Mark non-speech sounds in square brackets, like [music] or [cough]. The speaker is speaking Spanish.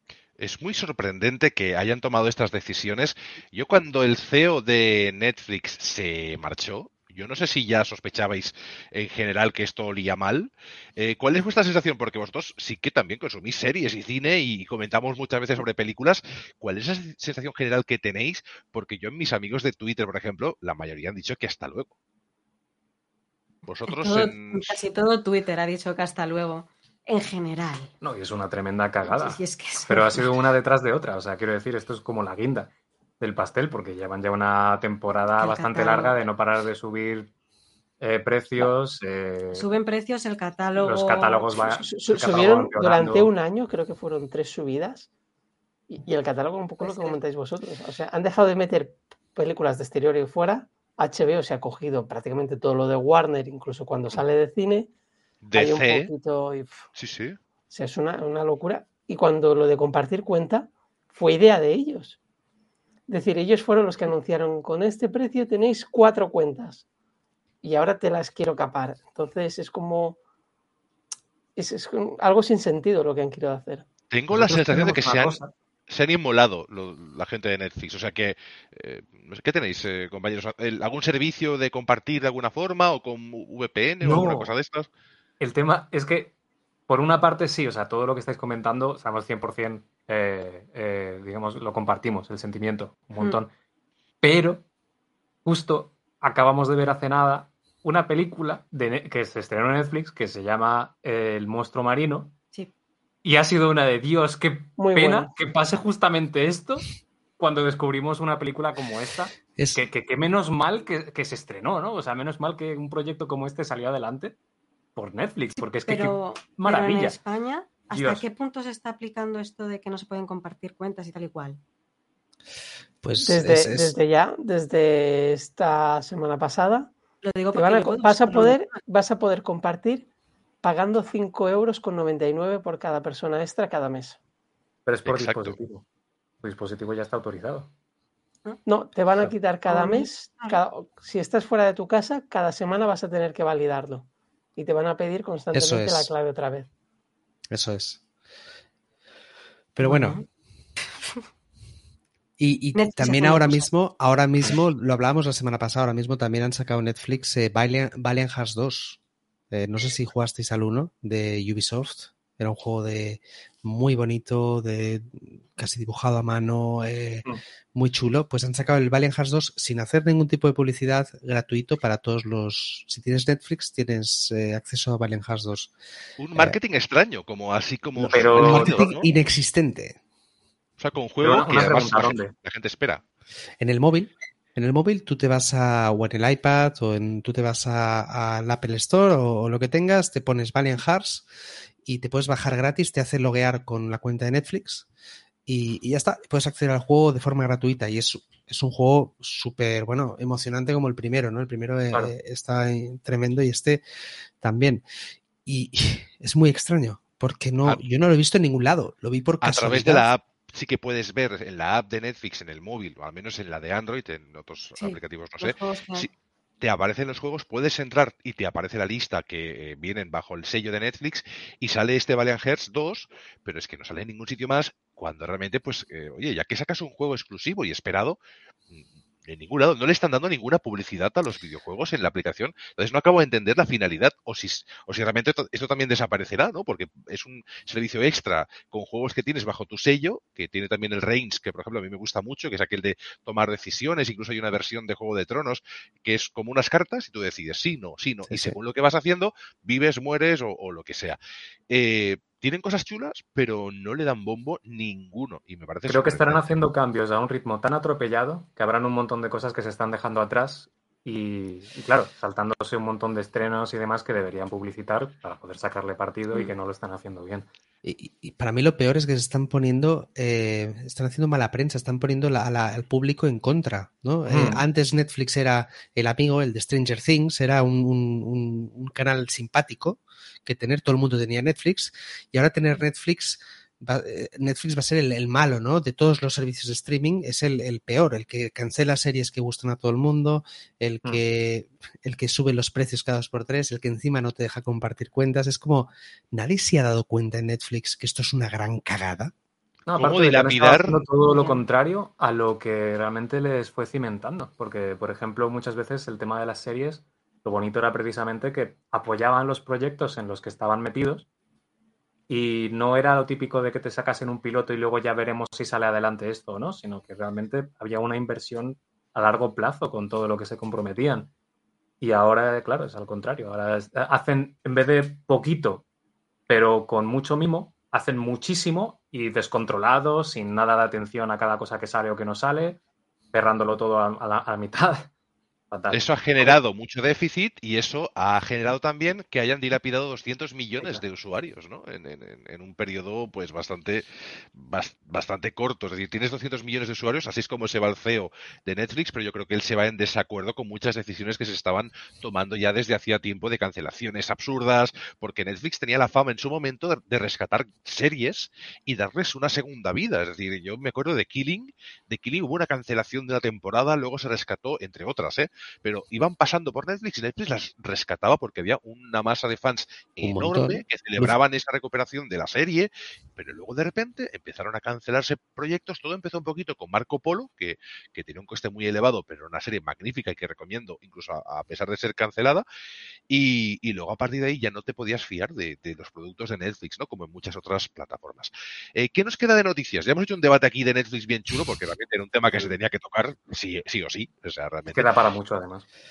Es muy sorprendente que hayan tomado estas decisiones. Yo cuando el CEO de Netflix se marchó, yo no sé si ya sospechabais en general que esto olía mal. Eh, ¿Cuál es vuestra sensación? Porque vosotros sí que también consumís series y cine y comentamos muchas veces sobre películas. ¿Cuál es esa sensación general que tenéis? Porque yo en mis amigos de Twitter, por ejemplo, la mayoría han dicho que hasta luego. Vosotros Todo- en... Casi todo Twitter ha dicho que hasta luego. En general. No, y es una tremenda cagada. Es que es- Pero ha sido una detrás de otra. O sea, quiero decir, esto es como la guinda del pastel, porque llevan ya una temporada El bastante catálogo. larga de no parar de subir eh, precios. eh, Suben precios, el catálogo. Los catálogos va- Su- su- el catálogo subieron durante un año, creo que fueron tres subidas. Y, y el catálogo, un poco lo Pues que sí. comentáis vosotros. O sea, han dejado de meter películas de exterior y fuera. HBO se ha cogido prácticamente todo lo de Warner, incluso cuando sale de cine. Hay un DC. poquito. y, Sí, sí. o sea, es una, una locura. Y cuando lo de compartir cuenta, fue idea de ellos. Es decir, ellos fueron los que anunciaron, con este precio tenéis cuatro cuentas. Y ahora te las quiero capar. Entonces es como... Es, es algo sin sentido lo que han querido hacer. Tengo la sensación de que se han, se han inmolado lo- la gente de Netflix. O sea que, eh, ¿qué tenéis, eh, compañeros? ¿El- ¿Algún servicio de compartir de alguna forma o con VPN o alguna cosa de estas? El tema es que, por una parte, sí, o sea, todo lo que estáis comentando, estamos 100%, eh, eh, digamos, lo compartimos, el sentimiento, un Mm. montón. Pero, justo acabamos de ver hace nada una película de que se estrenó en Netflix que se llama eh, El monstruo marino. Sí. Y ha sido una de Dios, qué Muy pena buena. que pase justamente esto cuando descubrimos una película como esta. Es, Que, que- que menos mal que, que se estrenó, ¿no? O sea, menos mal que un proyecto como este salió adelante por Netflix, porque es que, pero, pero en maravilla. España, ¿hasta Dios. qué punto se está aplicando esto de que no se pueden compartir cuentas y tal y cual? pues Desde, es- es- desde ya, desde esta semana pasada, Lo digo porque a vas a poder, vas a poder compartir pagando 5 euros con 99 por cada persona extra cada mes. Pero es por Exacto. dispositivo. Tu dispositivo ya está autorizado. No, te van a quitar cada mes, cada- si estás fuera de tu casa, cada semana vas a tener que validarlo. Y te van a pedir constantemente la clave otra vez. Eso es. Pero bueno. Y, también ahora mismo, ahora mismo, lo hablábamos la semana pasada, ahora mismo también han sacado Netflix eh, Valiant, Valiant Hearts 2. Eh, no sé si jugasteis al 1 de Ubisoft. Era un juego de muy bonito, de casi dibujado a mano, eh, Mm. muy chulo. Pues han sacado el Valiant Hearts 2 sin hacer ningún tipo de publicidad gratuito para todos los. Si tienes Netflix, tienes eh, acceso a Valiant Hearts 2. Un marketing extraño, como así como... Pero- súper Marketing inexistente. O sea, con un juego que además la gente, la gente espera. En el móvil, en el móvil tú te vas a, o en el iPad, o en, tú te vas a- al Apple Store o, o lo que tengas, te pones Valiant Hearts y te puedes bajar gratis, te hace loguear con la cuenta de Netflix y, y ya está, puedes acceder al juego de forma gratuita y es, es un juego súper, bueno, emocionante como el primero, ¿no? El primero eh, Claro. está eh, tremendo y este también. Y, [laughs] es muy extraño, porque no, A- yo no lo he visto en ningún lado, lo vi por A casualidad. través de la app sí que puedes ver en la app de Netflix en el móvil, o al menos en la de Android, en otros Sí, aplicativos no sé, juegos sí, te aparecen los juegos, puedes entrar y te aparece la lista que eh, vienen bajo el sello de Netflix y sale este Valiant Hearts 2, pero es que no sale en ningún sitio más cuando realmente, pues, eh, oye, ya que sacas un juego exclusivo y esperado, en ningún lado, no le están dando ninguna publicidad a los videojuegos en la aplicación, entonces no acabo de entender la finalidad o si, o si realmente to- esto también desaparecerá, ¿no? Porque es un servicio extra con juegos que tienes bajo tu sello, que tiene también el Reigns, que por ejemplo a mí me gusta mucho, que es aquel de tomar decisiones, incluso hay una versión de Juego de Tronos que es como unas cartas y tú decides sí, no, sí, no, Sí, y sí. según lo que vas haciendo, vives, mueres o, o lo que sea. Eh, tienen cosas chulas, pero no le dan bombo ninguno y me parece Creo que estarán haciendo cambios a un ritmo tan atropellado que habrán un montón de cosas que se están dejando atrás y, y claro, saltándose un montón de estrenos y demás que deberían publicitar para poder sacarle partido y Mm. que no lo están haciendo bien. Y, y para mí lo peor es que se están poniendo, eh, están haciendo mala prensa, están poniendo la- al público en contra, ¿no? Eh, Mm. antes Netflix era el amigo, el de Stranger Things, era un- un canal simpático que tener, todo el mundo tenía Netflix, y ahora tener Netflix va- eh, Netflix va a ser el, el malo, ¿no? De todos los servicios de streaming, es el, el peor, el que cancela series que gustan a todo el mundo, el Mm. que, el que sube los precios cada dos por tres, el que encima no te deja compartir cuentas. Es como, nadie se ha dado cuenta en Netflix que esto es una gran cagada. No, ¿Cómo aparte de haciendo todo lo contrario a lo que realmente les fue cimentando. Porque, por ejemplo, muchas veces el tema de las series, lo bonito era precisamente que apoyaban los proyectos en los que estaban metidos y no era lo típico de que te sacasen un piloto y luego ya veremos si sale adelante esto o no, sino que realmente había una inversión a largo plazo con todo lo que se comprometían. Y ahora, claro, es al contrario. Ahora es- hacen, en vez de poquito, pero con mucho mimo, hacen muchísimo y descontrolado, sin nada de atención a cada cosa que sale o que no sale, cerrándolo todo a, a la mitad. Eso ha generado mucho déficit y eso ha generado también que hayan dilapidado 200 millones de usuarios, ¿no? En, en- en- en un periodo, pues, bastante, bas- bastante corto. Es decir, tienes 200 millones de usuarios, así es como se va el CEO de Netflix, pero yo creo que él se va en desacuerdo con muchas decisiones que se estaban tomando ya desde hacía tiempo de cancelaciones absurdas, porque Netflix tenía la fama en su momento de, de rescatar series y darles una segunda vida. Es decir, yo me acuerdo de Killing, de Killing hubo una cancelación de una temporada, luego se rescató, entre otras, ¿eh? Pero iban pasando por Netflix y Netflix las rescataba porque había una masa de fans Un enorme montón. que celebraban esa recuperación de la serie, pero luego de repente empezaron a cancelarse proyectos. Todo empezó un poquito con Marco Polo, que, que tenía un coste muy elevado, pero una serie magnífica y que recomiendo, incluso a, a pesar de ser cancelada. Y, y luego a partir de ahí ya no te podías fiar de, de los productos de Netflix, ¿no? Como en muchas otras plataformas. Eh, ¿Qué nos queda de noticias? Ya hemos hecho un debate aquí de Netflix bien chulo, porque realmente era un tema que se tenía que tocar sí, sí o sí. O sea, realmente. Queda para mucho, además.